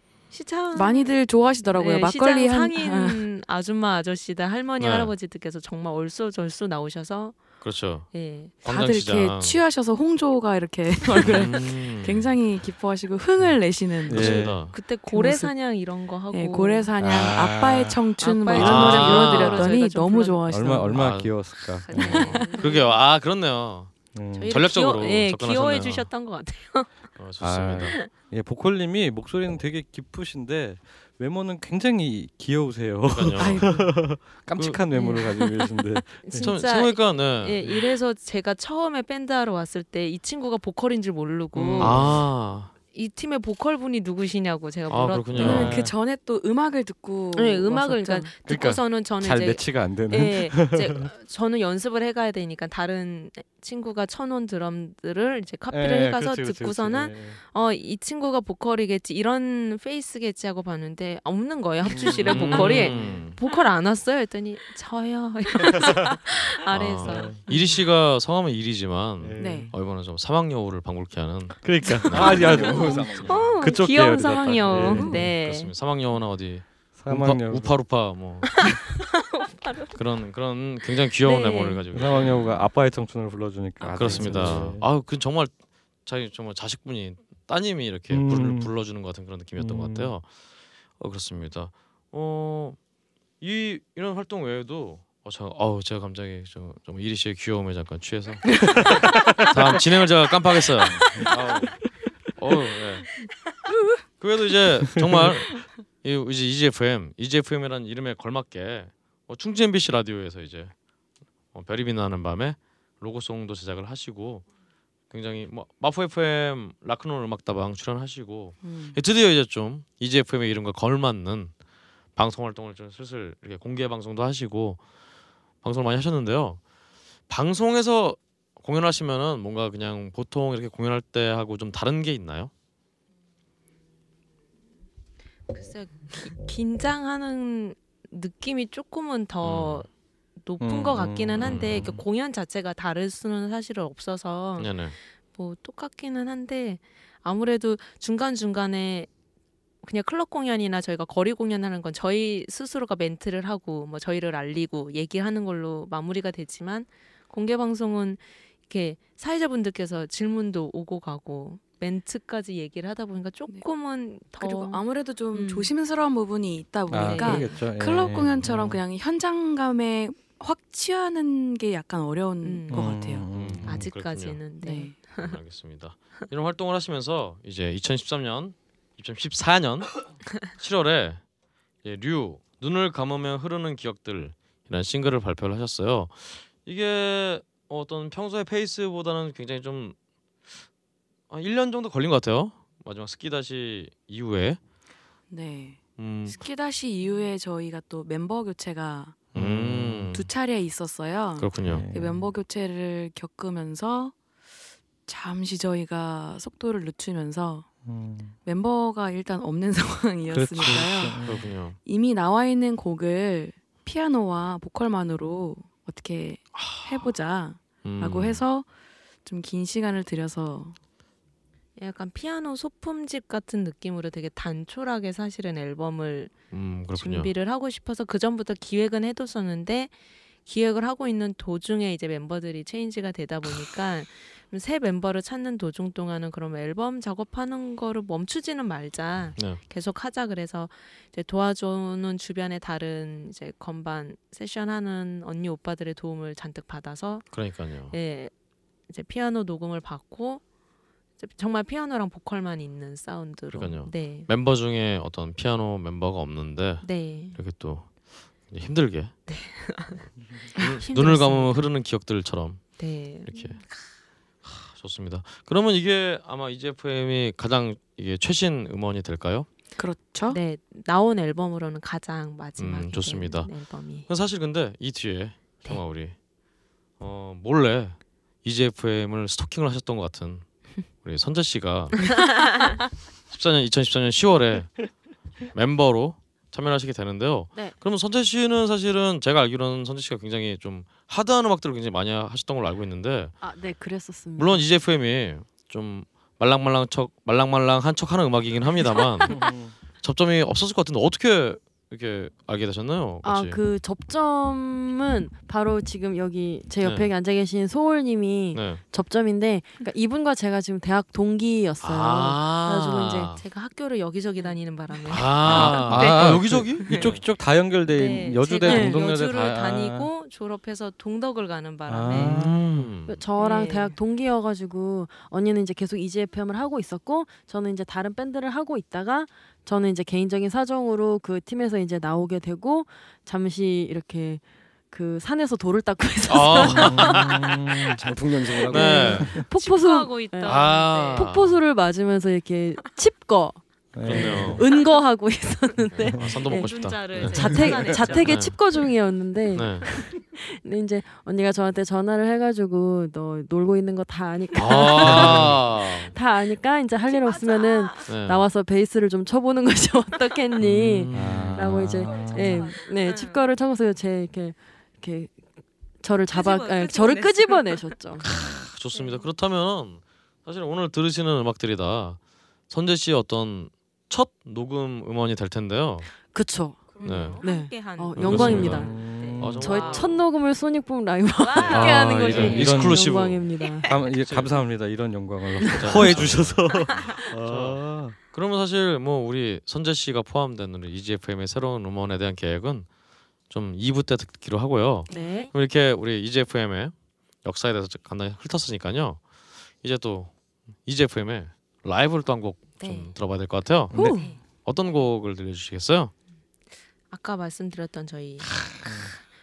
시장 많이들 좋아하시더라고요. 네, 막걸리 시장 한 상인 아줌마 아저씨들 할머니 네. 할아버지들께서 정말 얼쏘절쏘 나오셔서 그렇죠. 예. 다들 이렇게 광장시장. 취하셔서 홍조가 이렇게 얼굴에 음. 굉장히 기뻐하시고 흥을 내시는 예. 그때 고래 사냥 이런 거 하고 예, 고래 사냥, 아. 아. 빠의 청춘 뭐 아빠의 이런 청춘. 노래 아. 불러드렸더니 너무 불러- 좋아하시더라고요. 얼마 얼마나 아. 귀여웠을까. 네. 그러게요. 아 그렇네요. 음. 전략적으로 귀여, 예, 접근하셨네요. 귀여워해 주셨던 것 같아요. 어, 좋습니다. 예, 보컬님이 목소리는 되게 깊으신데 외모는 굉장히 귀여우세요. 깜찍한 외모를 가지고 계신데 참 진짜 생각해보니까 네. 예, 이래서 제가 처음에 밴드 하러 왔을 때 이 친구가 보컬인 줄 모르고 음. 아 이 팀의 보컬 분이 누구시냐고 제가 아, 물었더니. 왜냐면 네. 그 전에 또 음악을 듣고 네, 음악을 왔었죠. 그러니까 듣고서는 저는 잘 이제 매치가 안 되는. 예, 이제 저는 연습을 해가야 되니까 다른 친구가 쳐놓은 드럼들을 이제 카피를 예, 해가서 그렇지, 듣고서는. 예. 어이 친구가 보컬이겠지 이런 페이스겠지 하고 봤는데 없는 거예요 합주실에 음. 보컬이 보컬 안 왔어요 했더니 저요 이러면서 아래에서 아, 이리 씨가 성함은 이리지만 예. 네. 어, 이번에 좀 사막여우를 방불케 하는 그러니까 아야 너무 어, 그쪽 귀여운 계열이다, 딱. 상황이요. 예. 네. 그렇습니다. 사막여우나 어디 사망여우 우파, 우파루파 뭐 그런 그런 굉장히 귀여운 네. 외모를 가지고 사망여우가 아빠의 청춘을 불러주니까 아, 그렇습니다. 예. 아, 그 정말 자기 정말 자식분이 따님이 이렇게 음. 불, 불러주는 것 같은 그런 느낌이었던 것 음. 같아요. 어 그렇습니다. 어 이 이런 활동 외에도 어, 저, 어우 제가 갑자기 좀, 좀 이리 씨의 귀여움에 잠깐 취해서 다음 진행을 제가 깜빡했어요. 아우, 어우, 예. 그 외에도 이제 정말 이 이제 EGFM, EGFM이라는 이름에 걸맞게 어, 충주 MBC 라디오에서 이제 어, 별이 빛나는 밤에 로고송도 제작을 하시고 굉장히 뭐 마포 FM 라크롤 음악다방 출연하시고 음. 드디어 이제 좀 EGFM의 이름과 걸맞는 방송 활동을 좀 슬슬 이렇게 공개 방송도 하시고 방송을 많이 하셨는데요. 방송에서 공연하시면은 뭔가 그냥 보통 이렇게 공연할 때 하고 좀 다른 게 있나요? 글쎄 기- 긴장하는 느낌이 조금은 더 높은 음, 것 같기는 한데 음, 그 음. 공연 자체가 다를 수는 사실은 없어서 네네. 뭐 똑같기는 한데 아무래도 중간 중간에 그냥 클럽 공연이나 저희가 거리 공연하는 건 저희 스스로가 멘트를 하고 뭐 저희를 알리고 얘기하는 걸로 마무리가 되지만 공개 방송은 이렇게 사회자분들께서 질문도 오고 가고 멘트까지 얘기를 하다 보니까 조금은 더 그리고 아무래도 좀 음. 조심스러운 부분이 있다 아, 보니까 그러겠죠. 예. 클럽 공연처럼 음. 그냥 현장감에 확 취하는 게 약간 어려운 음. 것 같아요. 음, 음, 음. 아직까지는 네. 네. 음, 알겠습니다. 이런 활동을 하시면서 이제 2013년, 2014년 7월에 류 눈을 감으면 흐르는 기억들이라는 싱글을 발표를 하셨어요. 이게 어떤 평소의 페이스보다는 굉장히 좀 한 1년 정도 걸린 것 같아요. 마지막 스키 다시 이후에 네. 음, 스키 다시 이후에 저희가 또 멤버 교체가 음, 두 차례 있었어요. 그렇군요. 예. 그 멤버 교체를 겪으면서 잠시 저희가 속도를 늦추면서 음. 멤버가 일단 없는 상황이었으니까요. 그렇지. 그렇군요. 이미 나와 있는 곡을 피아노와 보컬만으로 어떻게 해보자라고 음, 해서 좀 긴 시간을 들여서 약간 피아노 소품집 같은 느낌으로 되게 단촐하게 사실은 앨범을 음. 준비를 하고 싶어서 그 전부터 기획은 해뒀었는데 기획을 하고 있는 도중에 이제 멤버들이 체인지가 되다 보니까 새 멤버를 찾는 도중 동안은 그럼 앨범 작업하는 거를 멈추지는 말자 네. 계속 하자 그래서 이제 도와주는 주변의 다른 이제 건반 세션 하는 언니 오빠들의 도움을 잔뜩 받아서 그러니까요. 예 이제 피아노 녹음을 받고 정말 피아노랑 보컬만 있는 사운드로 그러니까요. 네 멤버 중에 어떤 피아노 멤버가 없는데 네. 이렇게 또 힘들게 눈- 눈을 힘들었습니다. 감으면 흐르는 기억들처럼 네. 이렇게 하, 좋습니다. 그러면 이게 아마 EGFM이 가장 이게 최신 음원이 될까요? 그렇죠. 네 나온 앨범으로는 가장 마지막에 음, 좋습니다. 된 앨범이 사실 근데 이 뒤에 정말 우리 어, 몰래 EGFM을 스토킹을 하셨던 것 같은 우리 선재 씨가 14년 2014년 10월에 멤버로 참여하시게 되는데요. 네. 그러면 선재 씨는 사실은 제가 알기로는 선재 씨가 굉장히 좀 하드한 음악들을 굉장히 많이 하셨던 걸로 알고 있는데 아, 네, 그랬었습니다. 물론 EGFM이 좀 말랑말랑 척 말랑말랑한 척하는 음악이긴 합니다만 접점이 없었을 것 같은데 어떻게 이렇게 알게 되셨나요? 아 같이? 그 접점은 바로 지금 여기 제 옆에 네. 앉아 계신 소울님이 네. 접점인데 그러니까 이분과 제가 지금 대학 동기였어요. 그래가지고 이제 제가 학교를 여기저기 다니는 바람에 아, 네. 아, 여기저기? 이쪽 이쪽 다 연결돼 네, 있는 여주대 동덕여대 여주를 다 다니고 졸업해서 동덕을 가는 바람에 아. 음. 저랑 네. 대학 동기여가지고 언니는 이제 계속 EGFM을 하고 있었고 저는 이제 다른 밴드를 하고 있다가 저는 이제 개인적인 사정으로 그 팀에서 이제 나오게 되고 잠시 이렇게 그 산에서 돌을 닦고 있었어요. 아, 장풍 연습을 하고 네. 폭포수 하고 있다. 아. 폭포수를 맞으면서 이렇게 칩거 그렇네요. 은거하고 있었는데 아, 산도 네. 먹고 싶다. 자를 네. 자택. 자택의 네. 칩거 중이었는데 네. 근데 이제 언니가 저한테 전화를 해가지고 너 놀고 있는 거 다 아니까 아. 다 아니까 이제 할 일 없으면은 네. 나와서 베이스를 좀 쳐보는 것이 어떻겠니? 음. 라고 이제 네, 네 칩거를 쳐서 제 이렇게 이렇게 저를 잡아 끄집어- 예, 저를. 끄집어내셨죠. 좋습니다. 그렇다면 사실 오늘 들으시는 음악들이 다 선재 씨의 어떤 첫 녹음 음원이 될 텐데요. 그쵸. 네. 네. 함께한 어, 음, 영광입니다. 네. 아. 저의 와우. 첫 녹음을 소닉붐 라이브와 와. 함께하는 아, 것이 이런- 이런- 익스클루시브. 영광입니다. 감, 예, 감사합니다. 이런 영광을 허해 주셔서. 아. 그러면 사실 뭐 우리 선재 씨가 포함된 우리 EGFM의 새로운 음원에 대한 계획은 좀 2부 때 듣기로 하고요. 네. 그럼 이렇게 우리 EGFM의 역사에 대해서 간단히 훑었으니까요. 이제 또 EGFM의 라이브를 또 한 곡좀 네. 들어봐야 될 것 같아요. 후. 네. 어떤 곡을 들려주시겠어요? 아까 말씀드렸던 저희